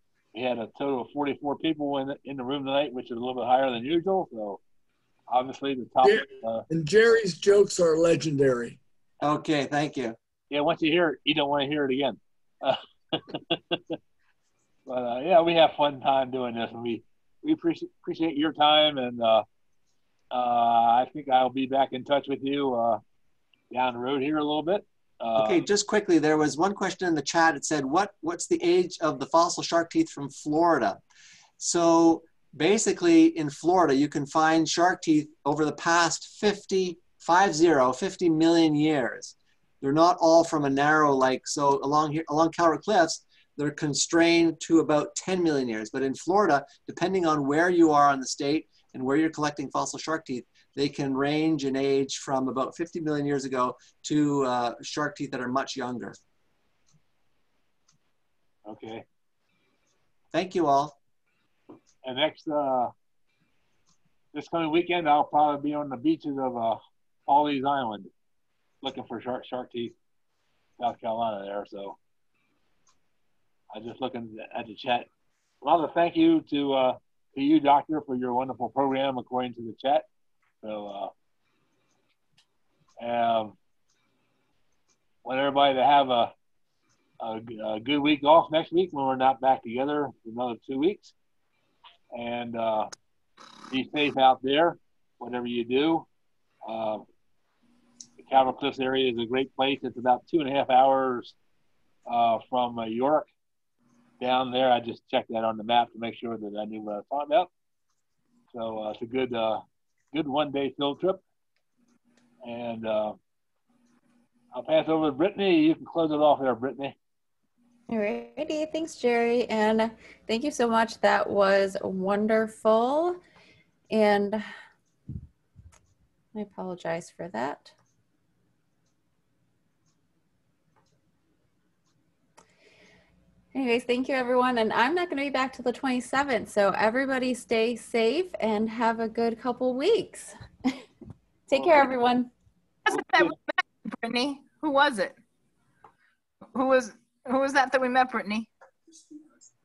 we had a total of 44 people in the, in the room tonight, which is a little bit higher than usual. So obviously the top. Yeah. Uh, And Jeri's jokes are legendary. okay, thank you. yeah, once you hear it, you don't want to hear it again. but uh, yeah, we have fun time doing this, and we we appreciate appreciate your time. And uh, uh, I think I'll be back in touch with you uh, down the road here a little bit. Uh, Okay, just quickly, there was one question in the chat. It said, "What what's the age of the fossil shark teeth from Florida?" So basically, in Florida, you can find shark teeth over the past 50, 50, 50 million years. They're not all from a narrow like so along here along Calvert Cliffs. They're constrained to about 10 million years. But in Florida, depending on where you are on the state and where you're collecting fossil shark teeth, they can range in age from about 50 million years ago to uh, shark teeth that are much younger. Okay. Thank you all. And next, uh, this coming weekend, I'll probably be on the beaches of uh, Pawleys Island, looking for shark shark teeth, South Carolina there. So I'm just looking at the chat. Well, thank you to uh, to you, Doctor, for your wonderful program according to the chat. So, uh, um, want everybody to have a, a, a good week off next week when we're not back together for another two weeks and uh, be safe out there, whatever you do. Uh, the Calvert Cliffs area is a great place. It's about two and a half hours uh, from uh, York down there. I just checked that on the map to make sure that I knew what I was talking about. So uh, it's a good, uh, good one-day field trip. And uh, I'll pass over to Brittany. You can close it off there, Brittany. Alrighty, thanks, Jeri, and thank you so much. That was wonderful, and I apologize for that. Anyways, thank you, everyone, and I'm not going to be back till the 27th, so everybody stay safe and have a good couple weeks. Take care, everyone. Was it that we met, Brittany? Who was it? Who was who was that that we met, Brittany?